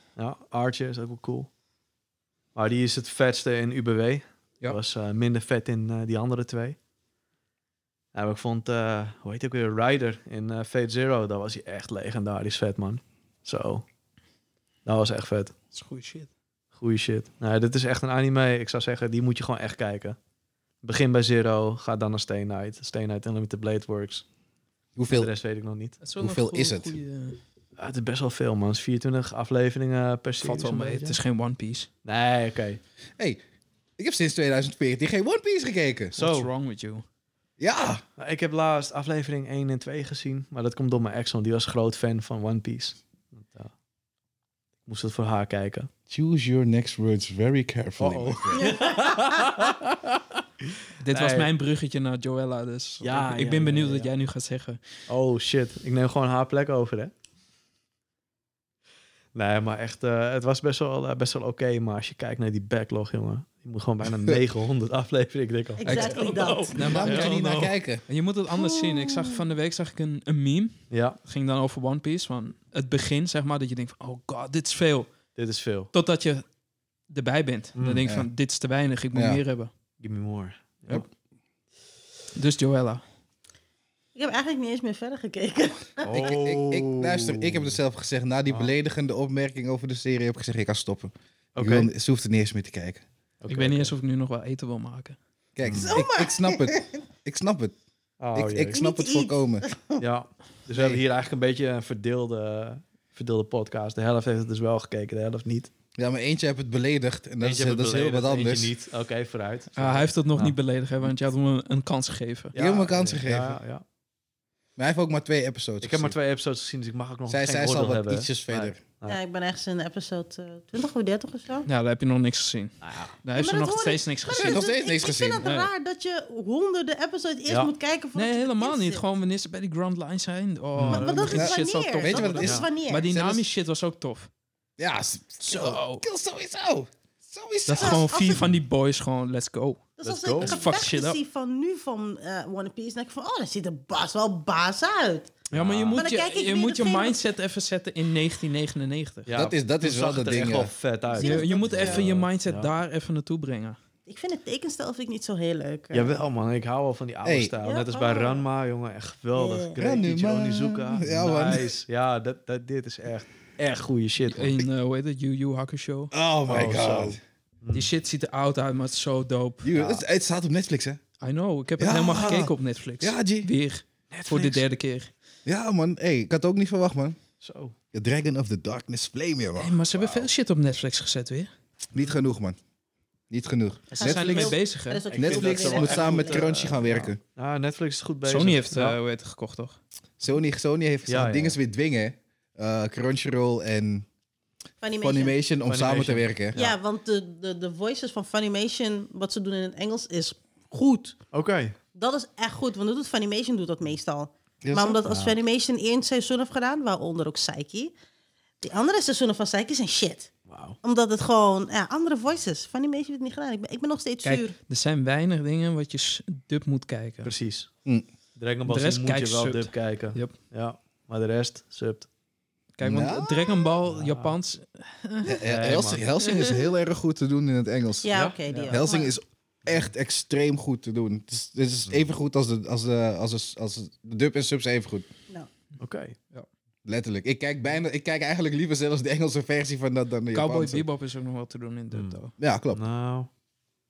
Ja, Archer is ook wel cool. Maar die is het vetste in UBW. Ja. Was eh, minder vet in eh, die andere twee. Ja, maar ik vond, eh, hoe heet het ook weer, Ryder in eh, Fate Zero. Dat was hij echt legendarisch vet, man. Zo. Dat was echt vet. Dat is goede shit. Goeie shit. Nou, dit is echt een anime. Ik zou zeggen, die moet je gewoon echt kijken. Begin bij Zero, ga dan naar Stay Night. Stay Night Unlimited Blade Works. De Hoeveel? rest weet ik nog niet. Dat is wel een Hoeveel goeie- is het? goeie- Ah, het is best wel veel, man. Het is 24 afleveringen per serie. Valt wel zo'n mee. beetje. Het is geen One Piece. Nee, oké. Ik heb sinds 2014 geen One Piece gekeken. Zo. What's wrong with you? Ja. Nou, Ik heb laatst aflevering 1 en 2 gezien. Maar dat komt door mijn ex, want die was groot fan van One Piece. Want, ja, ik moest het voor haar kijken. Choose your next words very carefully. Dit was Nee. mijn bruggetje naar Joella, dus Ja, ik, ik ja, ben ja, benieuwd ja, wat ja. jij nu gaat zeggen. Oh shit, ik neem gewoon haar plek over, hè? Nee, maar echt, eh, het was best wel, eh, best wel oké. maar als je kijkt naar die backlog, jongen. Je moet gewoon bijna 900 afleveringen. Ik denk al. Exactly dat. Nou, Daar maar moet je kijk, niet naar Oh, no. kijken. je moet het anders zien. Ik zag van de week zag ik een, een meme. Ja, Het ging dan over One Piece. Van het begin, zeg maar, dat je denkt van, oh god, dit is veel. dit is veel. Totdat je erbij bent. Mm, dan denk je ja. van, dit is te weinig, ik moet Ja. meer hebben. Give me more. Dus Joella. Ik heb eigenlijk niet eens meer verder gekeken. Ik, ik, Oh. ik, luister, ik heb dus- het het zelf gezegd. Na die Ah. beledigende opmerking over de serie heb ik gezegd, ik kan stoppen. Oké. Ik wil, ze hoeft er niet eens meer te kijken. ik weet niet eens of ik nu nog wel eten wil maken. Kijk, Hmm. ik, ik snap het. Ik snap het. Oh, ik, jee. ik Niet snap het te voorkomen. Ja, dus we hebben hier eigenlijk een beetje een verdeelde, verdeelde podcast. De helft heeft het dus wel gekeken, de helft niet. Ja, maar eentje heb het beledigd. En dat, is, Eentje dat hebben is heel wat beledigd, anders. eentje niet. Oké, vooruit. Ah, hij heeft dat nog Ja. niet beledigd, hè, want je had hem een, een kans gegeven. Je hebt hem een kans ja, gegeven. Ja, ja. Maar hij heeft ook maar twee episodes Ik heb maar gezien. twee episodes gezien, dus ik mag ook nog Zij, geen zij zal oordeel wat hebben. ietsjes Nee. verder. Ja, ik ben ergens in episode eh, 20 of 30 of zo. Nou, daar heb je nog niks gezien. Nou ja, Daar heeft maar ze dat nog hoor steeds niks Maar gezien. dat Nog is- steeds ik- niks gezien. Ik vind Nee. het raar dat je honderden episodes eerst Ja. moet kijken voordat Nee, je helemaal erin niet. zit. Gewoon wanneer ze bij die Grand Line zijn. Oh, Maar- maar Maar dan dat is begint die wanneer. shit zo tof te Weet je wat dat het is? is wanneer. Maar die Zelfs- Nami shit was ook tof. Ja, s- Zo. Kill sowieso. Sowieso. Dat is gewoon als vier ik- van die boys gewoon, let's go. Dus Let's als ik go. een Fuck shit gevechten up. zie van nu van eh, One Piece, denk ik van, oh, dat ziet er baas wel baas uit. Ja, maar je Ja. moet Ah. Maar dan kijk je, ik je, weer moet je degene- mindset even zetten in 1999. ja, Dat is- dat toen is wel zag dat het er echt ding, wel eh. vet uit. Zie je- Je, je moet Ja. even je mindset Ja. daar even naartoe brengen. Ik vind het tekenstijl vind ik niet zo heel leuk. eh. Jawel man, ik hou wel van die oude Hey. stijl. Ja. Net als ah. bij Ranma, jongen. Echt geweldig. Ja. Great Ichi Ranma. Onizuka. Ja, man. Nice. Ja, dat, dat, dit is echt, echt goede shit. man. In, eh, hoe heet het, Yu Yu Hakusho. Oh my Oh, zo. god. Mm. Hmm. Die shit ziet er oud uit, maar het is zo dope. Dude, het- Het staat op Netflix, hè? I know, ik heb het Ja. helemaal gekeken op Netflix. Ja, G. Weer, voor de Netflix. derde keer. Ja, man. Hey, ik had het ook niet verwacht, man. Zo. The Dragon of the Darkness Flame, joh, man. Hey, maar ze hebben veel shit op Netflix gezet weer. Niet genoeg, man. Niet genoeg. Ze zijn Netflix- ermee bezig, Er hè. is ook vind veel Netflix dat ze meer wel moet echt samen met goed, eh. Crunchy gaan werken. Ah, Netflix is goed bezig. Sony heeft, Ja. eh, hoe heet het, gekocht, toch? Sony, Sony heeft gezegd, Ja, ja, dingen ja. weer dwingen. eh, Crunchyroll en Funimation. Funimation om samen te Funimation. werken. Ja, want de, de, de voices van Funimation, wat ze doen in het Engels, is goed. Oké. Dat is echt goed, want dat doet Funimation doet dat meestal. Ja, maar zo. omdat als Funimation één seizoen heeft gedaan, waaronder ook Psyche, die andere seizoenen van Psyche zijn shit. Wauw. Omdat het gewoon ja, andere voices. Funimation heeft het niet gedaan. Ik ben, ik ben nog steeds Kijk, zuur. er zijn weinig dingen wat je s- dub moet kijken. Precies. Hm. Dragon Ball De rest Z moet je kijkt wel subbed. dub kijken. Yep. Ja, maar de rest subt. Kijk, want Nou. Dragon Ball, Japans, Ja, ja, Nee, Helsing, man. Helsing is heel erg goed te doen in het Engels. Ja, oké. die Ja. ook. Helsing Maar- is echt extreem goed te doen. Het is, het is even goed als de, als de, als de, als de dub en subs even goed. nou, Oké. Letterlijk. Ik kijk, bijna, ik kijk eigenlijk liever zelfs de Engelse versie van dat dan de Cowboy Japanse. Bebop is ook nog wel te doen in dub, Hmm. toch? Ja, klopt. Nou.